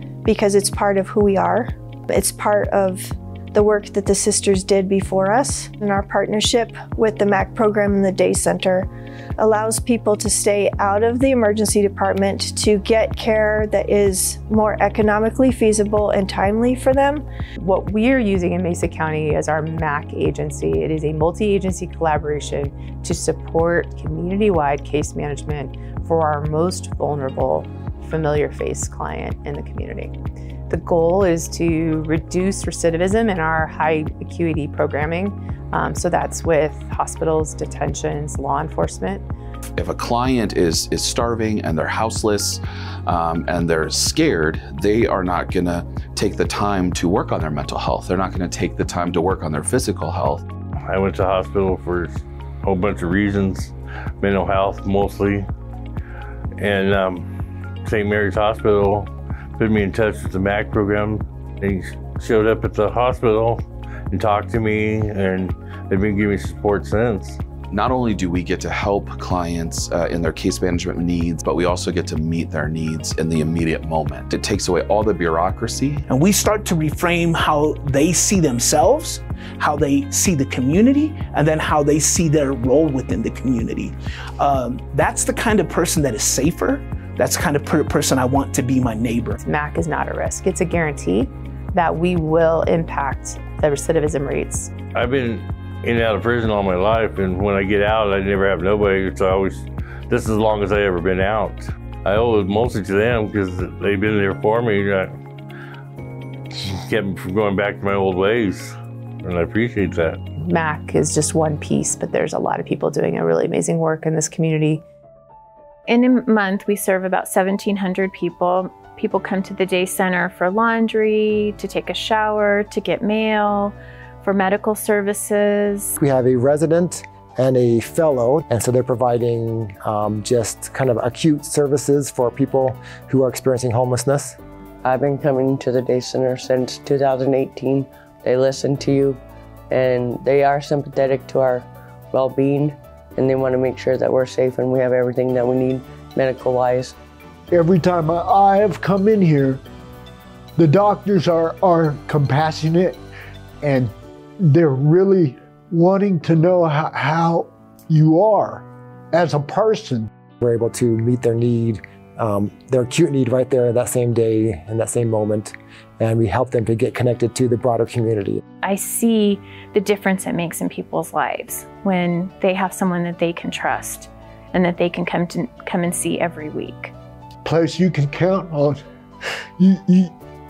because it's part of who we are. It's part of the work that the sisters did before us. And our partnership with the MAC program and the Day Center allows people to stay out of the emergency department to get care that is more economically feasible and timely for them. What we're using in Mesa County as our MAC agency, it is a multi-agency collaboration to support community-wide case management for our most vulnerable familiar face client in the community. The goal is to reduce recidivism in our high acuity programming. Um, so that's with hospitals, detentions, law enforcement. If a client is, is starving and they're houseless um, and they're scared, they are not going to take the time to work on their mental health. They're not going to take the time to work on their physical health. I went to hospital for a whole bunch of reasons, mental health mostly. And um, St. Mary's Hospital put me in touch with the MAC program. They showed up at the hospital and talked to me, and they've been giving me support since. Not only do we get to help clients uh, in their case management needs, but we also get to meet their needs in the immediate moment. It takes away all the bureaucracy. And we start to reframe how they see themselves, how they see the community, and then how they see their role within the community. Um, that's the kind of person that is safer, that's the kind of per person I want to be my neighbor. MAC is not a risk. It's a guarantee that we will impact the recidivism rates. I've been in and out of prison all my life, and when I get out, I never have nobody. So I always, this is as long as I ever been out. I owe it mostly to them because they've been there for me. I kept me from going back to my old ways, and I appreciate that. MAC is just one piece, but there's a lot of people doing a really amazing work in this community. In a month, we serve about 1,700 people. People come to the day center for laundry, to take a shower, to get mail, for medical services. We have a resident and a fellow, and so they're providing um, just kind of acute services for people who are experiencing homelessness. I've been coming to the day center since 2018. They listen to you and they are sympathetic to our well-being and they want to make sure that we're safe and we have everything that we need medical wise. Every time I have come in here, the doctors are, are compassionate and they're really wanting to know how, how you are as a person. We're able to meet their need, um, their acute need right there that same day, in that same moment, and we help them to get connected to the broader community. I see the difference it makes in people's lives when they have someone that they can trust and that they can come to come and see every week. Place you can count on. You, you,